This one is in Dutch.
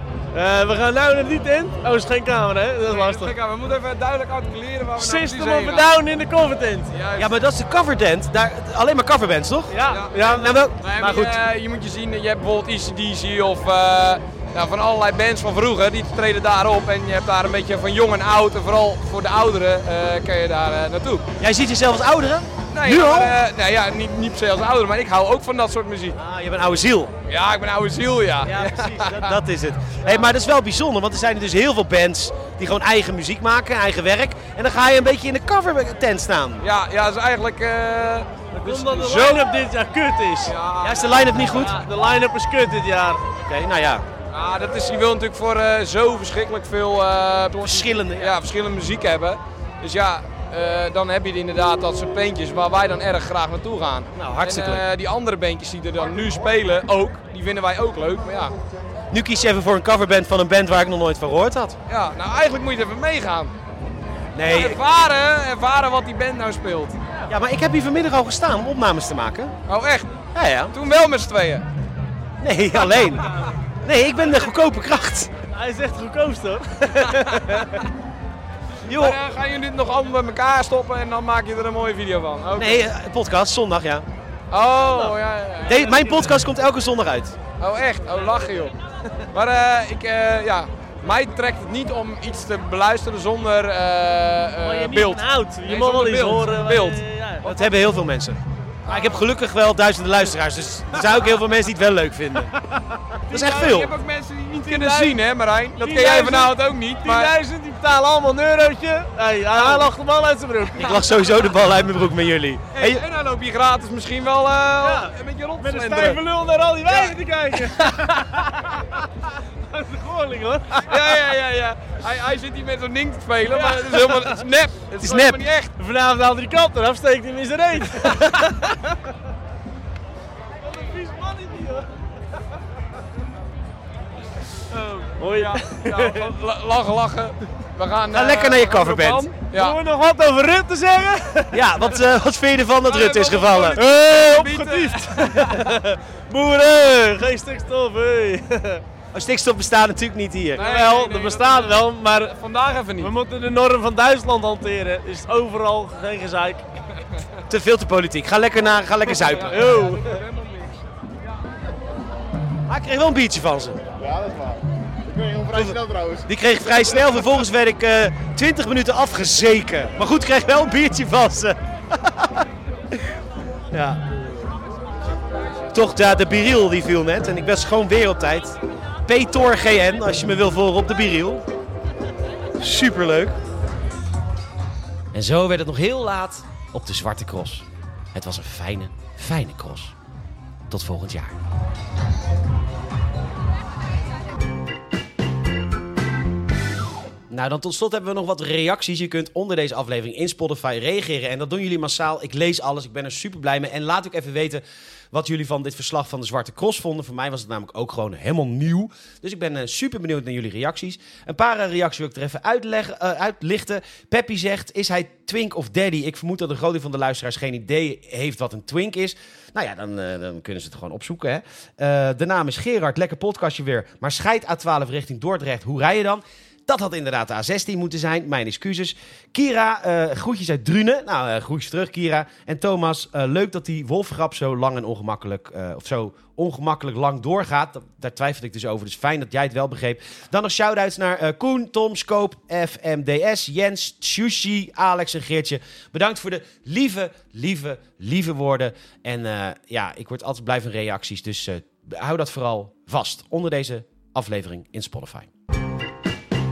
Eh, we gaan nou niet in. Oh, is geen camera, hè? Dat is lastig. we moeten even duidelijk articuleren waar we nou System of a Down in de covertent. Ja, maar dat is de covertent. Daar, alleen maar coverbands, toch? Ja. Ja, nou wel. Maar, Maar goed. Je, je moet je zien, je hebt bijvoorbeeld ECDC of eh, ja, van allerlei bands van vroeger, die treden daar op. En je hebt daar een beetje van jong en oud. En vooral voor de ouderen eh kun je daar eh, naartoe. Jij ziet jezelf als ouderen? Nee, Nu al? maar, eh, nou ja, niet, niet per se als ouder, maar ik hou ook van dat soort muziek. Ah, je bent een oude ziel. Ja, ik ben een oude ziel, ja. Ja, precies. Dat, dat is het. Hey, maar dat is wel bijzonder, want er zijn dus heel veel bands die gewoon eigen muziek maken, eigen werk. En dan ga je een beetje in de covertent staan. Ja, ja, dat is eigenlijk... eh, dus Omdat de zo- line-up dit jaar kut is. Ja, is de line-up niet goed? Ja, de line-up is kut dit jaar. Oké, nou ja. Ja, dat is, je wil natuurlijk voor eh, zo verschrikkelijk veel eh, Verschillende, ja. verschillende muziek hebben. Dus ja, eh, dan heb je inderdaad dat soort beentjes waar wij dan erg graag naartoe gaan. Nou, hartstikke en, die andere beentjes die er dan nu spelen ook, die vinden wij ook leuk. Maar ja, Nu kies je even voor een coverband van een band waar ik nog nooit van gehoord had. ja nou eigenlijk moet je even meegaan. Nee, Ervaren, ervaren wat die band nou speelt. ja, maar ik heb hier vanmiddag al gestaan om opnames te maken. Oh echt? Ja, ja. Toen wel met z'n tweeën. Nee, alleen. Nee, ik ben de goedkope kracht. Hij is echt goedkoopst hoor. Joh. Maar, eh, gaan jullie dit nog allemaal bij elkaar stoppen en dan maak je er een mooie video van? Nee, eh, podcast, zondag, ja. Oh, ja, ja, ja. De- mijn podcast komt elke zondag uit. Oh echt? Oh lachen joh. Maar eh, ik, ja, mij trekt het niet om iets te beluisteren zonder je niet beeld. Je Nee, mag wel beeld. horen. Beeld. ja. Dat hebben heel veel mensen. Maar ik heb gelukkig wel duizenden luisteraars, dus er zijn ook heel veel mensen die het wel leuk vinden. Dat is echt Ik veel. heb ook mensen die niet kunnen zien hè Marijn. Dat ken jij 10.000 vanavond ook niet. Maar 10.000, die betalen allemaal een eurotje. Hey, hij lacht hem al uit zijn broek. Ik lag sowieso de bal uit mijn broek met jullie. Hey, Hey, en dan loop je gratis misschien wel eh, een beetje rond te Met een stijve lul naar al die wijven te kijken. dat is goorlijk hoor. Ja, ja, ja, ja. Hij, hij zit hier met zo'n ding te spelen, maar het is helemaal het is nep. Het is nep. niet echt. Vanavond haalt hij die kant eraf, steekt hij in zijn reet. Wat een vies mannetje hoor. Oh, hoor je? Ja, gewoon la- lachen, lachen. We gaan, Ga eh, lekker naar je gaan coverband. Ja. Zullen we nog wat over Rutte zeggen? ja, wat, eh, wat vind je ervan dat Rutte is Ja, gevallen? wat- Hey, Bieten. opgetiefd. Boeren, geen stikstof. Hey. Oh, stikstof bestaat natuurlijk niet hier. Nee, wel, nee, nee, er bestaat dat- wel, maar Vandaag even niet. we moeten de norm van Duitsland hanteren. Is overal geen gezeik. Te veel te politiek. Ga lekker, naar, ga lekker zuipen. Yo. Maar ik kreeg wel een biertje van ze. Ja, dat is waar. Ik ben heel vrij snel trouwens. Die kreeg ik vrij snel. Vervolgens werd ik eh 20 minuten afgezeken. Maar goed, ik kreeg wel een biertje van ze. ja. Toch, ja, de Biriel die viel net. En ik was gewoon weer op tijd. Petor GN, als je me wil volgen op de Biriel. Superleuk. En zo werd het nog heel laat op de Zwarte Cross. Het was een fijne, fijne cross. Tot volgend jaar. Nou, dan tot slot hebben we nog wat reacties. Je kunt onder deze aflevering in Spotify reageren. En dat doen jullie massaal. Ik lees alles. Ik ben er super blij mee. En laat ook even weten wat jullie van dit verslag van de Zwarte Cross vonden. Voor mij was het namelijk ook gewoon helemaal nieuw. Dus ik ben eh, super benieuwd naar jullie reacties. Een paar eh, reacties wil ik er even uitleggen, eh, uitlichten. Peppy zegt, is hij twink of daddy? Ik vermoed dat een groot deel van de luisteraars geen idee heeft wat een twink is. Nou ja, dan, dan kunnen ze het gewoon opzoeken. Hè? De naam is Gerard, lekker podcastje weer. Maar scheid A12 richting Dordrecht, hoe rij je dan? Dat had inderdaad de A16 moeten zijn. Mijn excuses. Kira, eh, groetjes uit Drunen. Nou, eh, groetjes terug, Kira. En Thomas, eh, leuk dat die wolfgrap zo lang en ongemakkelijk, of zo ongemakkelijk lang doorgaat. Daar twijfel ik dus over. Dus fijn dat jij het wel begreep. Dan nog shout-outs naar Koen, Tom, Scoop, FMDS, Jens, Sushi, Alex en Geertje. Bedankt voor de lieve, lieve, lieve woorden. En ja, ik word altijd blij van reacties. Dus hou dat vooral vast onder deze aflevering in Spotify.